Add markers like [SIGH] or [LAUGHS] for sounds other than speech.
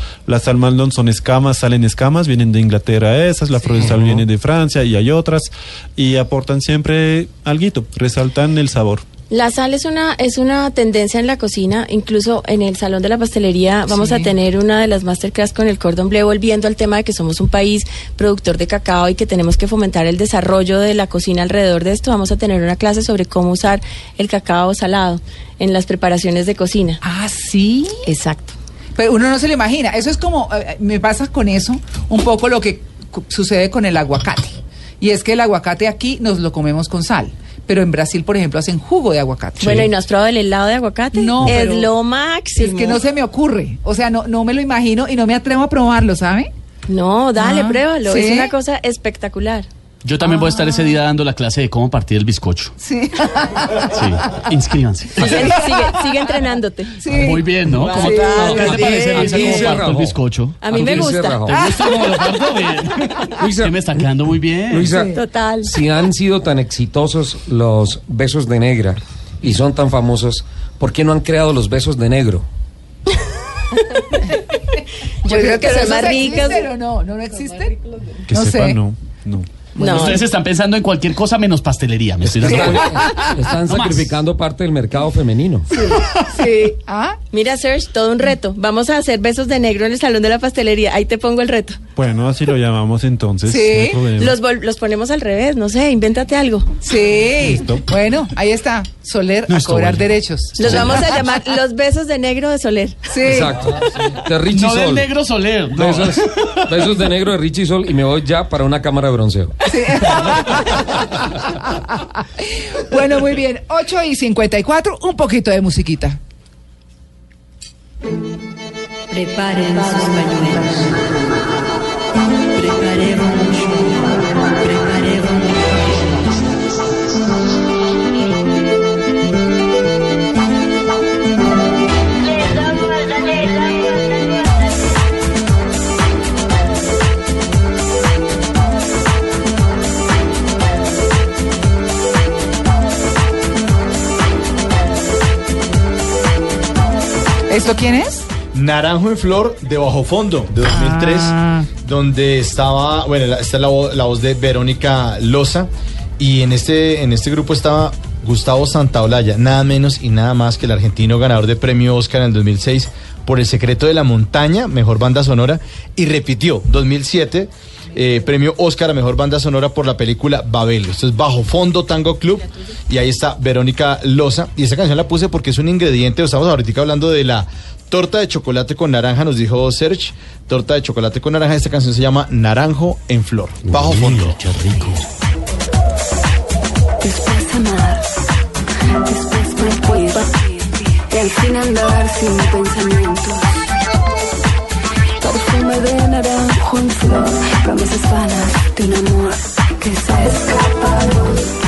La sal maldon son escamas, salen escamas, vienen de Inglaterra esas, la flor de sal viene de Francia y hay otras, y aportan siempre alguito, resaltan el sabor. La sal es una, es una tendencia en la cocina, incluso en el salón de la pastelería vamos a tener una de las masterclass con el cordón bleu, volviendo al tema de que somos un país productor de cacao y que tenemos que fomentar el desarrollo de la cocina alrededor de esto. Vamos a tener una clase sobre cómo usar el cacao salado en las preparaciones de cocina. Ah, sí. Exacto. Pero Pues uno no se lo imagina. Eso es como, eh, me pasa con eso un poco lo que cu- sucede con el aguacate. Y es que el aguacate aquí nos lo comemos con sal. Pero en Brasil, por ejemplo, hacen jugo de aguacate. Bueno, ¿y no has probado el helado de aguacate? No, Es pero lo máximo. Es que no se me ocurre. O sea, no, no me lo imagino y no me atrevo a probarlo, ¿sabe? No, dale, Ah, pruébalo. ¿sí? Es una cosa [LAUGHS] espectacular. Yo también voy a estar ese día dando la clase de cómo partir el bizcocho. Sí. Sí, inscríbanse. sigue, sigue, sigue entrenándote. Muy bien, ¿no? ¿Cómo, Sí. cómo- qué te parece, Luisa, Aquí cómo se parto el rajó. [LAUGHS] bizcocho? A mí me Aquí se gusta. Ah, rajó. ¿Te gusta cómo lo parto? Bien. Que me está quedando muy bien. Luisa, Total. si han sido tan exitosos los besos de negra y son tan famosos, ¿por qué no han creado los besos de negro? Yo Pues creo es que pero son eso más sí ricas. existe, ¿o no? ¿No, no existe? Que No sepa, sé. no. no. Bueno, No. ustedes están pensando en cualquier cosa menos pastelería, me estoy dando Están, cuenta. están [LAUGHS] No más. sacrificando parte del mercado femenino. Sí. ¿Ah? Mira, Serge, todo un reto. Vamos a hacer besos de negro en el salón de la pastelería. Ahí te pongo el reto. Bueno, así lo llamamos entonces. Sí. no hay problema. Los, vol- los ponemos al revés, no sé, invéntate algo. Sí. Bueno, ahí está. Soler a Listo, cobrar bueno. derechos. Los vamos [LAUGHS] a llamar los besos de negro de Soler. Sí. Exacto. De Richie No Sol. del negro Soler. No. Besos, besos de negro de Richie Sol y me voy ya para una cámara de bronceo. [LAUGHS] Bueno, muy bien. 8 y 54, un poquito de musiquita. Preparen sus pañuelos. Preparemos. ¿Esto quién es? Naranjo en Flor de Bajo Fondo de 2003, donde estaba, bueno, la- está la, vo- la voz de Verónica Loza y en este, en este grupo estaba Gustavo Santaolalla, nada menos y nada más que el argentino ganador de premio Oscar en el 2006 por El Secreto de la Montaña, mejor banda sonora, y repitió 2007. eh, premio Oscar a Mejor Banda Sonora por la película Babel. Esto es Bajo Fondo Tango Club. Y ahí está Verónica Loza. Y esta canción la puse porque es un ingrediente. Estamos ahorita hablando de la Torta de chocolate con naranja, nos dijo Serge. Torta de chocolate con naranja. Esta canción se llama Naranjo en Flor. Bajo fondo. Después amar, después me voy partir y al fin andar sin pensamientos. Perfume de naranjo en flor, promesas vanas de un amor que se escapa.